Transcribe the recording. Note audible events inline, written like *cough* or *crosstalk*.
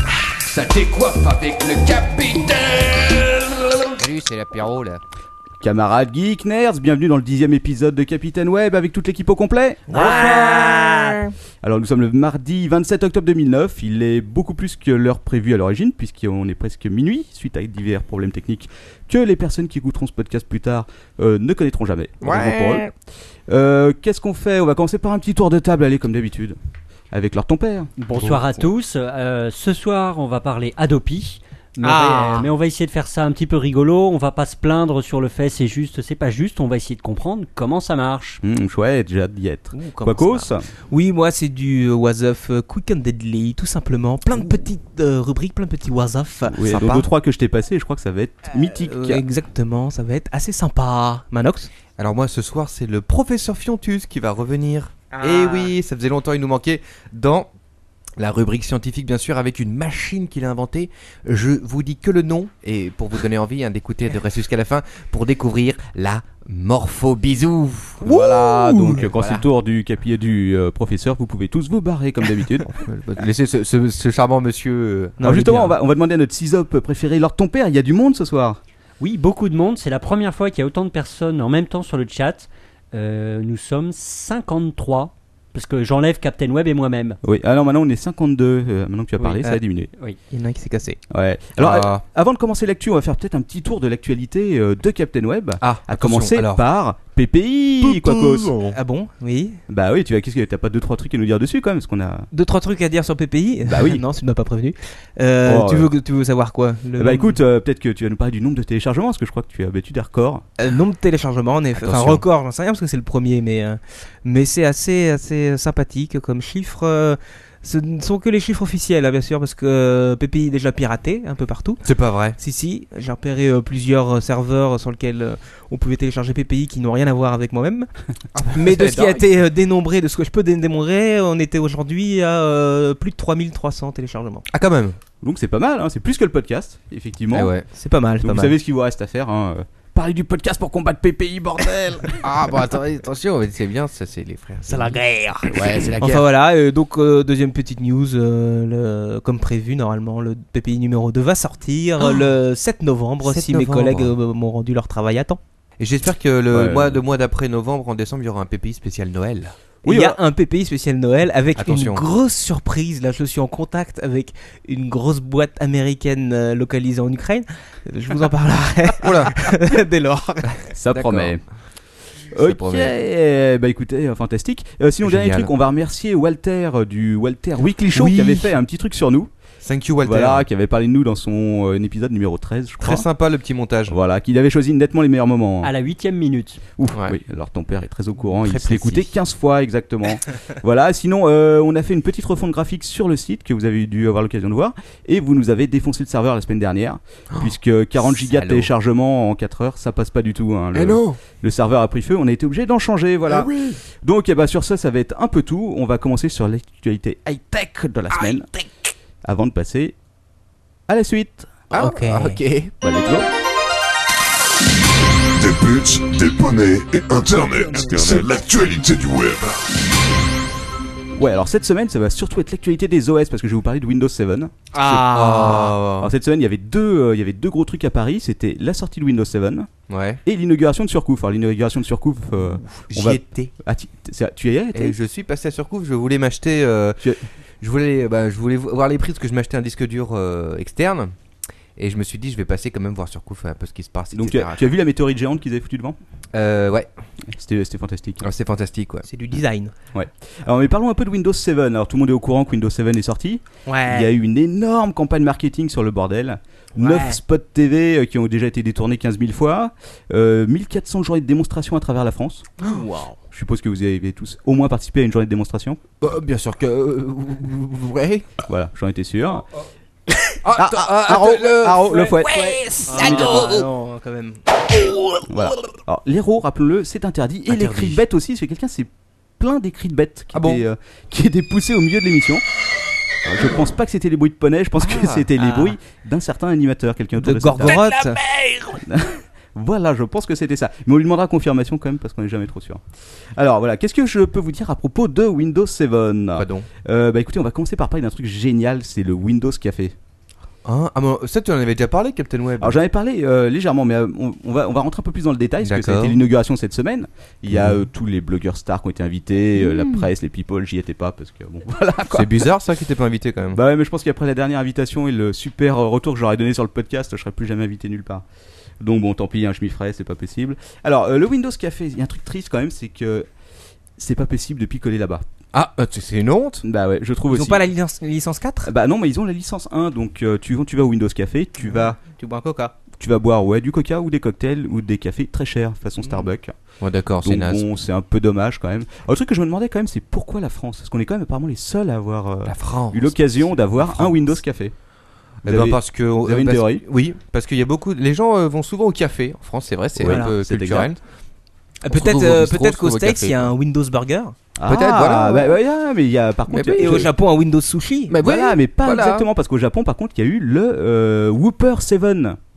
Ça décoiffe avec le capitaine Salut, c'est l'apéro là. Camarades geek nerds, bienvenue dans le dixième épisode de Capitaine Web avec toute l'équipe au complet. Ouais. Alors nous sommes le mardi 27 octobre 2009. Il est beaucoup plus que l'heure prévue à l'origine puisqu'on est presque minuit suite à divers problèmes techniques que les personnes qui écouteront ce podcast plus tard euh, ne connaîtront jamais. Ouais. Pour eux. Euh, Qu'est-ce qu'on fait On va commencer par un petit tour de table, allez comme d'habitude, avec leur ton père. Bonsoir à tous. Euh, ce soir, on va parler Adopi. Mais, Ah. on va- mais on va essayer de faire ça un petit peu rigolo. On va pas se plaindre sur le fait c'est juste, c'est pas juste. On va essayer de comprendre comment ça marche. Hum, chouette, j'ai hâte d'y être. Ouh, comment Quacos ça Oui, moi c'est du euh, was of euh, quick and deadly, tout simplement. Plein de petites euh, rubriques, plein de petits was of. Oui, Sympa. donc deux trois que je t'ai passé, je crois que ça va être mythique. Euh, exactement, ça va être assez sympa. Manox Alors moi ce soir c'est le professeur Fiontus qui va revenir. Eh oui, ça faisait longtemps il nous manquait dans la rubrique scientifique bien sûr avec une machine qu'il a inventée. Je vous dis que le nom et pour vous donner envie hein, d'écouter de rester jusqu'à la fin pour découvrir la morphobisou. Voilà, donc euh, quand Voilà. c'est le tour du capier du euh, professeur, vous pouvez tous vous barrer comme *laughs* d'habitude. Laissez ce, ce- ce charmant monsieur. euh, Alors justement, on va va, on va demander à notre cisope préféré, Lord ton père, il y a du monde ce soir. Oui, beaucoup de monde. C'est la première fois qu'il y a autant de personnes en même temps sur le chat. Euh, nous sommes 53 parce que j'enlève Captain Web et moi-même. Oui, alors maintenant on est 52, euh, maintenant que tu as Oui, parlé, ça euh, a diminué. Il y en a un qui s'est cassé. Ouais. Alors Ah. euh, avant de commencer l'actu, on va faire peut-être un petit tour de l'actualité euh, de Captain Web. Ah, À commencer alors. par PPI, Quacos. Ah bon Oui Bah oui, tu as qu'est-ce que t'as pas deux trois trucs à nous dire dessus quand même, parce qu'on a. Deux, trois trucs à dire sur PPI Bah oui. *laughs* non, tu ne m'as pas prévenu. Euh, Oh, tu, ouais. veux, tu veux savoir quoi Le bah nombre- écoute, euh, peut-être que tu vas nous parler du nombre de téléchargements, parce que je crois que tu as battu des records. Euh, nombre de téléchargements, en effet. Enfin, Attention. record, j'en sais rien parce que c'est le premier, mais, euh, mais c'est assez, assez euh, sympathique comme chiffre. euh, ce ne sont que les chiffres officiels, hein, bien sûr, parce que euh, PPI est déjà piraté un peu partout. C'est pas vrai. Si, si, j'ai repéré euh, plusieurs euh, serveurs sur lesquels euh, on pouvait télécharger PPI qui n'ont rien à voir avec *laughs* moi-même. Mais de ce qui a été euh, dénombré, de ce que je peux dé- dénombrer, on était aujourd'hui à euh, plus de 3300 téléchargements. Ah quand même. Donc c'est pas mal, hein, c'est plus que le podcast, effectivement. Ah ouais. C'est pas mal, Donc c'est pas vous mal. savez ce qu'il vous reste à faire. Hein. euh, Parler du podcast pour combattre PPI, bordel *laughs* Ah bon attendez, attention, mais c'est bien, ça c'est les frères. C'est la guerre Ouais, c'est la Enfin voilà, euh, donc euh, deuxième petite news, euh, le- comme prévu normalement, le PPI numéro 2 va sortir le 7 Ah. novembre 7 si novembre. mes collègues euh, m'ont rendu leur travail à temps. Et j'espère que le Ouais. mois de mois d'après novembre, en décembre, il y aura un PPI spécial Noël. Oui, Il y a voilà. un PPI spécial Noël avec Attention. une grosse surprise. Là, je suis en contact avec une grosse boîte américaine euh, localisée en Ukraine. Euh, Je *laughs* vous en parlerai Oula *laughs* dès lors. Ça D'accord. promet. Ça Ok, promet. bah écoutez, euh, fantastique. Euh, sinon, dernier Génial. truc, on va remercier Walter euh, du Walter Weekly Show Oui. qui avait fait un petit truc sur nous. Thank you Walter. Hein Voilà, qui avait parlé de nous dans son euh, épisode numéro 13, je crois. Très sympa le petit montage. Voilà, qu'il avait choisi nettement les meilleurs moments. hein. À la huitième minute. Ouf, Ouais. oui, alors ton père est très au courant, Très il s'est écouté précis. 15 fois *laughs* exactement. voilà, sinon euh, on a fait une petite refonte graphique sur le site que vous avez dû avoir l'occasion de voir et vous nous avez défoncé le serveur la semaine dernière puisque 40 gigas de Oh, salaud. téléchargement en 4 heures, ça passe pas du tout hein. le, Eh non le serveur a pris feu, on a été obligé d'en changer, voilà. Donc eh ben, sur ça, ça va être un peu tout, on va commencer sur l'actualité high-tech de la semaine avant de passer à la suite. Ah, Ok. ok. Bah, let's go. Des buts, des poneys et Internet. C'est l'actualité du web. Ouais, alors cette semaine, ça va surtout être l'actualité des OS parce que je vais vous parler de Windows 7. Ah. Alors cette semaine, il y avait deux, euh, il y avait deux gros trucs à Paris. C'était la sortie de Windows 7 Ouais. et l'inauguration de Surcouf. Alors l'inauguration de Surcouf, euh, J'y on va- étais. ah, tu, c'est- tu y es t'es- Et je suis passé à Surcouf, je voulais m'acheter. euh, Tu- je, voulais, bah, je voulais vo- voir les prix parce que je m'achetais un disque dur euh, externe. Et je me suis dit, je vais passer quand même voir Surcouf hein, un peu ce qui se passe. Donc tu etc. as, tu as vu la météorite géante qu'ils avaient foutue devant Euh, ouais, C'était c'était fantastique. Alors, c'est fantastique. Ouais. C'est du design. Alors mais parlons un peu de Windows 7. Alors tout le monde est au courant que Windows 7 est sorti. Ouais. Il y a eu une énorme campagne marketing sur le bordel. 9 spots TV euh, qui ont déjà été détournés 15 000 fois. Euh, 1400 journées de démonstration à travers la *gasps* France. Je suppose que vous avez tous au moins participé à une journée de démonstration. Bah, bien sûr que. euh, ouais. Voilà, j'en étais sûr. Ah, attends, ah, attends, Haro, le- Haro, le fouet. Ah, non, quand même. Voilà. Alors, l'héros, rappelons-le, c'est interdit. Et les Interdit. cris de bête aussi, parce que quelqu'un s'est plein des cris de bête qui, Ah bon étaient, euh, qui étaient poussés au milieu de l'émission. Alors, Je pense pas que c'était les bruits de poney, je pense que Ah. c'était les Ah. bruits d'un certain animateur, quelqu'un autour De de cette table. Gorgoroth. Voilà, je pense que c'était ça. Mais on lui demandera confirmation quand même parce qu'on n'est jamais trop sûr. Alors voilà, qu'est-ce que je peux vous dire à propos de Windows 7 Pardon. Euh, Bah écoutez, on va commencer par parler d'un truc génial, c'est le Windows Café. Hein ah, mais ça, tu en avais déjà parlé, Captain Web. Alors j'en avais parlé euh, légèrement, mais euh, on, on va, on va rentrer un peu plus dans le détail parce que ça a D'accord. été l'inauguration cette semaine. Il y a Mmh. euh, tous les blogueurs stars qui ont été invités, euh, la presse, les people, j'y étais pas parce que bon *laughs* voilà quoi. C'est bizarre ça qu'il t'ait pas invité quand même. Bah ouais, mais je pense qu'après la dernière invitation et le super euh, retour que j'aurais donné sur le podcast, je serais plus jamais invité nulle part. Donc bon, tant pis, hein, un chemis frais, c'est pas possible. Alors euh, le Windows Café, il y a un truc triste quand même, c'est que c'est pas possible de picoler là-bas. Ah, euh, c'est- c'est une honte. Bah ouais, je trouve Ils aussi. ont pas la licence, licence 4 Bah non, mais ils ont la licence 1, donc euh, tu, tu vas au Windows Café, Mmh. tu vas Tu bois un coca. tu vas boire ouais du coca ou des cocktails ou des cafés très chers façon Starbucks. Ouais, d'accord, Mmh. c'est Donc naze. bon, c'est un peu dommage quand même. Un truc que je me demandais quand même, c'est pourquoi la France Parce qu'on est quand même apparemment les seuls à avoir euh, La France. eu l'occasion d'avoir un France. Windows Café. Eh Vous ben, avez- parce que vous avez une parce- théorie Oui, parce qu'il y a beaucoup. Les gens euh, vont souvent au café. En France, c'est vrai, c'est Voilà, un peu c'est culturel. On se Peut-être retrouve au euh, bistrot, on peut-être se qu'aux retrouve au States, café, il y a un Windows Burger. Peut-être, voilà. Bah, bah, yeah, mais il y a par Mais contre. oui, Et euh, au Japon, un Windows Sushi. Mais voilà, oui, mais pas voilà. exactement parce qu'au Japon, par contre, il y a eu le euh, Whooper 7.